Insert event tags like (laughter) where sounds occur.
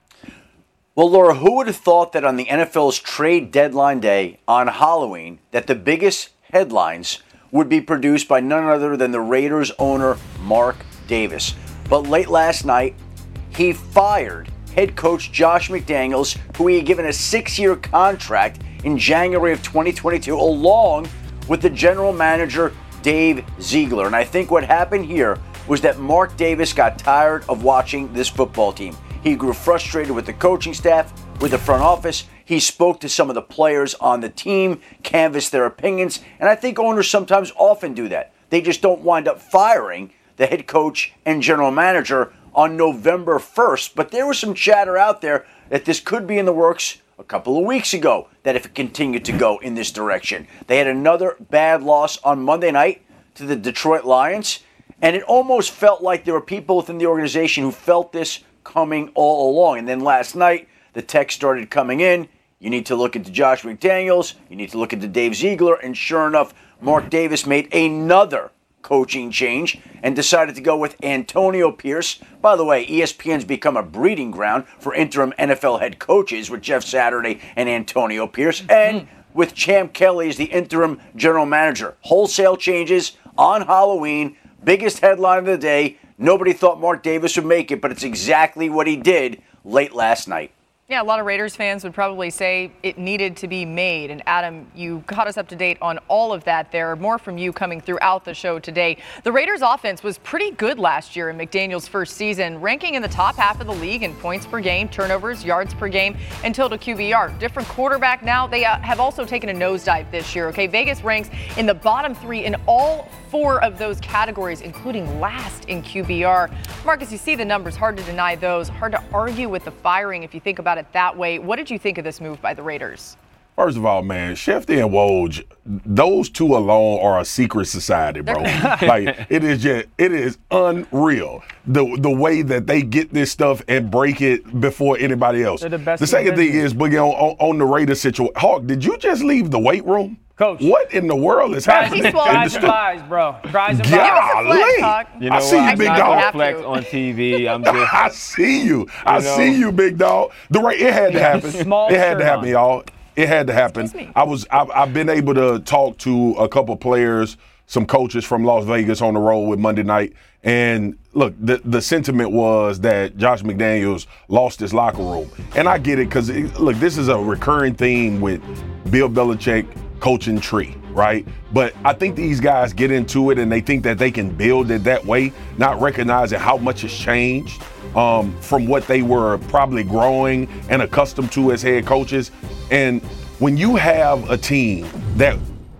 Well, Laura, who would have thought that on the NFL's trade deadline day on Halloween that the biggest headlines would be produced by none other than the Raiders owner Mark Davis. But late last night, he fired head coach Josh McDaniels, who he had given a 6-year contract in January of 2022 along with the general manager Dave Ziegler. And I think what happened here was that Mark Davis got tired of watching this football team. He grew frustrated with the coaching staff, with the front office. He spoke to some of the players on the team, canvassed their opinions, and I think owners sometimes often do that. They just don't wind up firing the head coach and general manager on November 1st. But there was some chatter out there that this could be in the works a couple of weeks ago that if it continued to go in this direction. They had another bad loss on Monday night to the Detroit Lions, and it almost felt like there were people within the organization who felt this coming all along. And then last night, the text started coming in. You need to look into Josh McDaniels, you need to look into Dave Ziegler, and sure enough, Mark Davis made another coaching change and decided to go with Antonio Pierce. By the way, ESPN's become a breeding ground for interim NFL head coaches with Jeff Saturday and Antonio Pierce, hmm. and with Champ Kelly as the interim general manager. Wholesale changes on Halloween, biggest headline of the day. Nobody thought Mark Davis would make it, but it's exactly what he did late last night. Yeah, a lot of Raiders fans would probably say it needed to be made. And Adam, you caught us up to date on all of that there. More from you coming throughout the show today. The Raiders offense was pretty good last year in McDaniel's first season, ranking in the top half of the league in points per game, turnovers, yards per game, and total QBR. Different quarterback now. They uh, have also taken a nosedive this year. Okay, Vegas ranks in the bottom three in all four of those categories, including last in QBR. Marcus, you see the numbers, hard to deny those. Hard to argue with the firing if you think about it that way. What did you think of this move by the Raiders? First of all, man, Shefty and Woj, those two alone are a secret society, bro. (laughs) like it is just, it is unreal the the way that they get this stuff and break it before anybody else. They're the best the second thing business. is, Boogie, on, on, on the Raiders situation, Hawk, did you just leave the weight room? Coach. What in the world is Fries happening? He swallowed in the Fries stu- and fries, bro. Fries and Give us a fries. Golly. You know I see what? you, I'm big not dog. gonna Have flex on TV. I'm (laughs) just. I see you. I know? see you, big dog. The right, it had to happen. Small it had to happen, on. y'all. It had to happen. Excuse me. I was. I've, I've been able to talk to a couple players, some coaches from Las Vegas on the road with Monday night, and look, the the sentiment was that Josh McDaniels lost his locker room, and I get it because look, this is a recurring theme with Bill Belichick coaching tree. Right, but I think these guys get into it and they think that they can build it that way, not recognizing how much has changed um, from what they were probably growing and accustomed to as head coaches. And when you have a team that